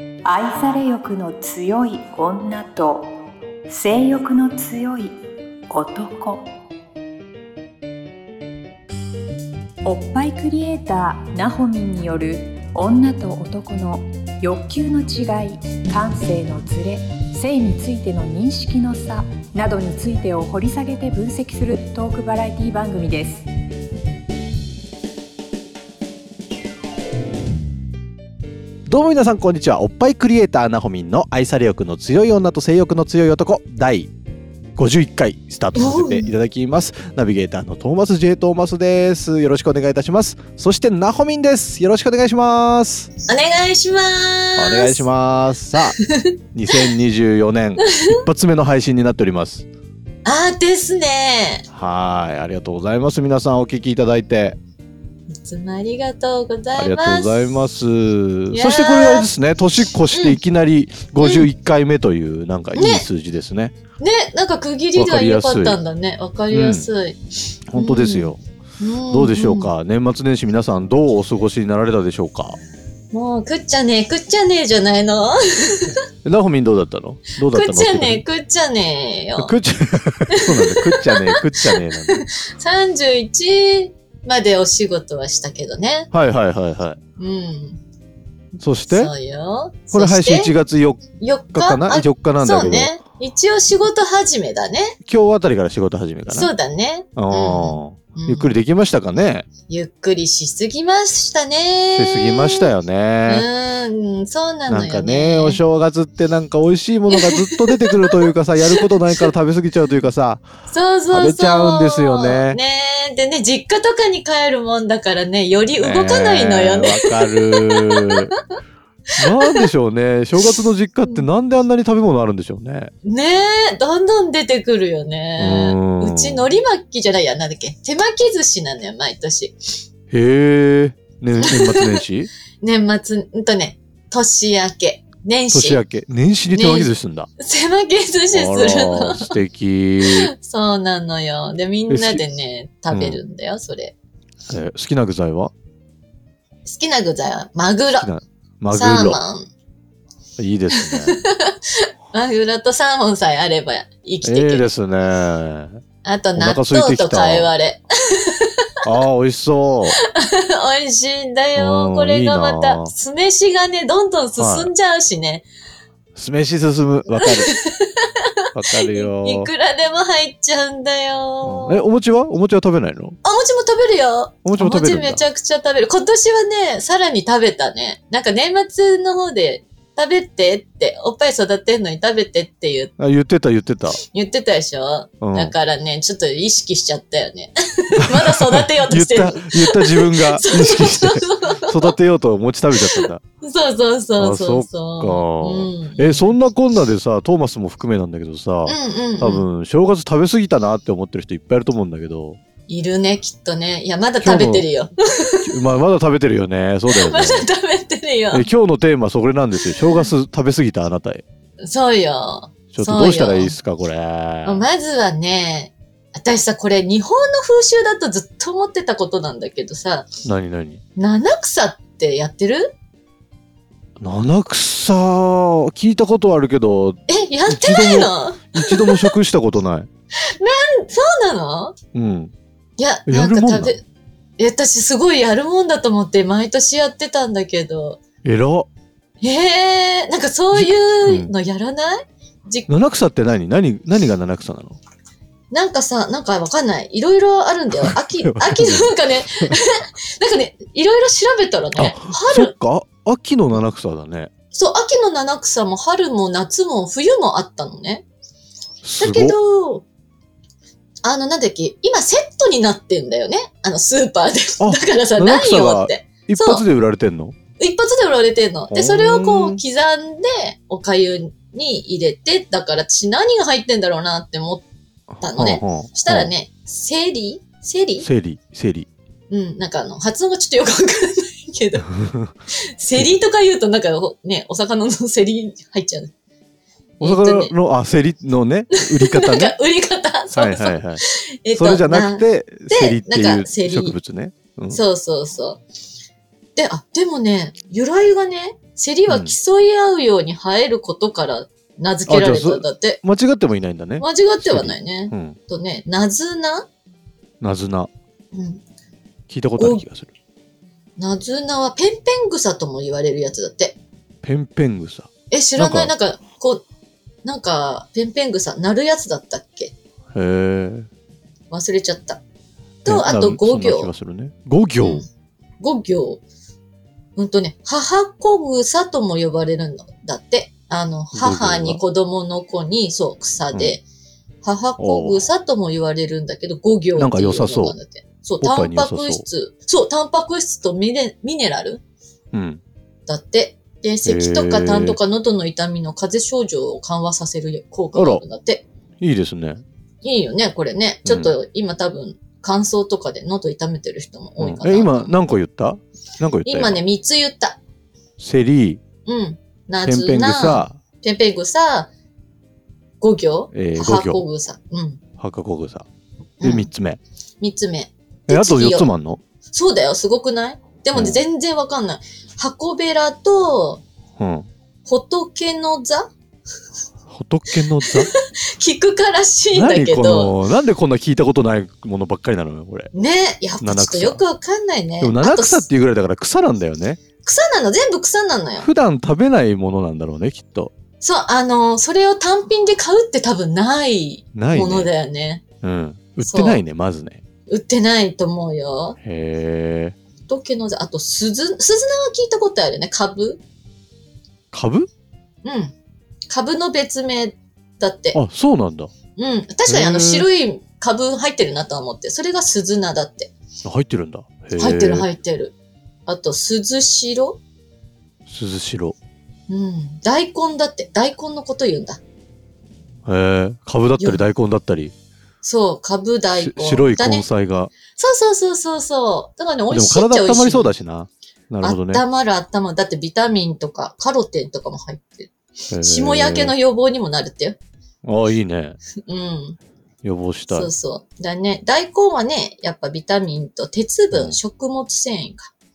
愛され欲の強い女と性欲の強い男おっぱいクリエイターなほみんによる女と男の欲求の違い感性のズレ性についての認識の差などについてを掘り下げて分析するトークバラエティ番組です。どうも皆さんこんにちはおっぱいクリエイターなほみんの愛され欲の強い女と性欲の強い男第51回スタートさせていただきますナビゲーターのトーマス J トーマスですよろしくお願いいたしますそしてなほみんですよろしくお願いしますお願いします。お願いしますさあ2024年一発目の配信になっておりますあーですね。はいありがとうございます皆さんお聞きいただいていつもありがとうござあいりがまとうす。。ございますすいやーそしてこれはですね年越していきなり51回目というなんかいいね数字ですねね、なんか区切りでは良かったんだね。わかりやすい。本当ですよ、んどうでしょう。か、年末年始皆さんどうお過ごしになられたでしょうかもう、食っちゃねえ、食っちゃねえじゃないのえなほみんどうだったのどうだっ食たのっちゃねえ、食っちゃねえよ。食っちゃ そうなんだ食っちゃねえ食っちゃねえなんだ31までお仕事はしたけどね。はいはいはいはうん。いそしてそうよ。これ配信そして1月4日4日かなあ4日なんだけそど、うね。一応仕事始めだね。今日あたりから仕事始めかなそううだね。あ、うんゆっくりできましたかねゆっくりしすぎましたね。しすぎましたよね、うん、そうなのなよ、んね。かねお正月ってなんか美味しいものがずっと出てくるというかさやることないから食べ過ぎちゃうというかさそうそうそ食う。べちゃうんですよねねえでね、実家とかに帰るもんだからね、より動かないのよね。ねえわ、かる。 なんでしょうね。正月の実家ってなんであんなに食べ物あるんでしょうね。ねえ、どんどん出てくるよね。うんうち、海苔巻きじゃないや、なんだっけ。手巻き寿司なのよ、毎年。へえ。ね、年末年始年末、うんとね、年明け、年始。年明け。年始に手巻き寿司すんだ。手巻き寿司するあの ら、。素敵。そうなのよ。で、みんなでね、食べるんだよ、それ。え好きな具材は好きな具材は、マグロ好き。なマグサーロ。モン。いいですね。マグロとサーモンさえあれば生きていけいいる。ですね。ああとお腹納空いて豆きたとかいわれ。 あ、美味しそう。美味しいんだうよ。んこれがまいいなた、酢飯がね、どんどん進んじゃうしね。酢飯進む。わか る。わかるよ。いくらでも入っちゃうんだうんえ、よ。お餅はお餅は食べないのあ、餅も食べるよ。お餅も食べるんだお餅めちゃくちゃ食べる。今年はね、さらに食べたね。なんか年末の方で、食べてって、おっぱい育てんのに食べてって言うあ言ってた言ってた。言ってたでしょ、うん だからね、ちょっと意識しちゃったよね。 まだ育てようと言っしてるた、。言った自分が意識して、育てようと餅食べちゃったんだ。 そうそうそうそうあそう。うん、え、そんなこんなでさ、トーマスも含めなんだけどさ、うんうん、多分、正月食べ過ぎたなって思ってる人いっぱいいると思うんだけ ど、いるね、きっとね。いや、まだ食べてるよ。まあ、まだ食べてるよね。そうだよまねだ。食べてるよえ。今日のテーマそれなんですよ。正月食べ過ぎたあなたへ。そうよ。ちょっとどうしたらいいそうでよすか、これ。まずはね、私さ、これ日本の風習だとずっと思ってたことなんだけどさ、何何七草ってやってる七草、聞いたことはあるけど、え、やってないのそ一度も食したことない。うなのうん。いや、えなんやるかもんな食べ、え私すごいやるもんだと思って毎年やってたんだけど。えら。えー、なんかそういうのやらない、じ七草って何何、何が七草なのなんかさ、なんかわかんない。いろいろあるん だよ。秋、秋わかんないなんかね、 なんかね、いろいろ調べたらね、あそっ春、か秋の七草だね。そう、秋の七草も春も夏も冬もあったのね。すだごけど、あの、なんだっけ、今セットになってんだよね。あの、スーパーあで。だからさ、七何草がよって。一発で売られてんの一発で売られてんの。ほーで、それをこう、刻んで、お粥に入れて、だから私何が入ってんだろうなって思ったのね。はあはあしたら。ね、セリセリセリ、セ リ。うん、なんかあの、発音がちょっとよくわかんないけど、セリとか言うとなんかほね、お魚のセリ入っちゃ う。おえっ魚とねの、あ、セリのね、売り方なんね。か売り方、そうそう。はいはいはい。えっとそれじゃなくて、セリってないんうかセリ植物ね。うなんそうそうそう。で、あ、でもね、由来がね、競りは競い合うように生えることから名付けられたんだって。間違ってもいないんだね。間違ってはないね。うん。とね、なずな、なずな。うん、聞いたことある気がする。なずなはペンペン草とも言われるやつだって。ペンペン草。え、知らないななんか、こう、なんか、ペンペン草、なるやつだったっけへえ。忘れちゃった。ペンと、あと5そんな気行が。するね。五行。うん5行。うんとね、母子草とも呼ばれるんだって。あの、行が母に子供の子に、そう、草で、母子草とも言われるんだけど、5行なんか良さそうっていのがあるんだってそおう、っタぱいンに良パさそうク質、そう、タンパク質とミネミネラルうん。だって。で、咳とへかー痰とか喉の痛みの風邪症状を緩和させる効果があるんだって。いいですね。いいよね、これね。ちょっと今多分、乾燥とかで喉痛めてる人も多いかうんな。え、今、何個言った何個言った今。ね、3つ言った。セリ、うん。なペンずペンな、草、ペンペン草、五行、えー母五行、子草。うん。八角草。うで、ん三つ目。三つ目。え、であと次四よつもあんのそうだよ、すごくないでもねうん全然わかんない。箱べらと、うん。仏の座 仏の座聞くからし いんだ何けこど。の、なんでこんな聞いたことないものばっかりなのよ、これ。ね、やっぱちょっとよくわかんないね。でも七草あっていうぐらいだから草なんだよね。と草なの、全部草なのよ。普段食べないものなんだろうね、きっと。そう、あのーそれを単品で買うって多分ないないものね。だよね。うん。売ってないね、まずね。売ってないと思うよ。へえ。仏の座、あと鈴、鈴菜は聞いたことあるよね。株株うん。株の別名だって。あ、そうなんだ。うん。確かにあへーの白い株入ってるなとは思って。それが鈴菜だって。入ってるんだ。へえ入ってる入ってる。あと、鈴白鈴代。うん。大根だって。大根のこと言うんだ。へえ。株だったりよ大根だったり、そう、株大し根。白いだ根ね。菜が。そうそうそうそうそう。だからね、で美味もしいっち体ゃ美温味しい。まりそうだしな。なるほどね。温まる温まる。だってビタミンとかカロテンとかも入ってる。へえ霜焼けの。予防にもなるってよ。あ、いいね。うん。予防したいそう。そう。だね。大根はね、やっぱビタミンと鉄分、うん食物繊維が。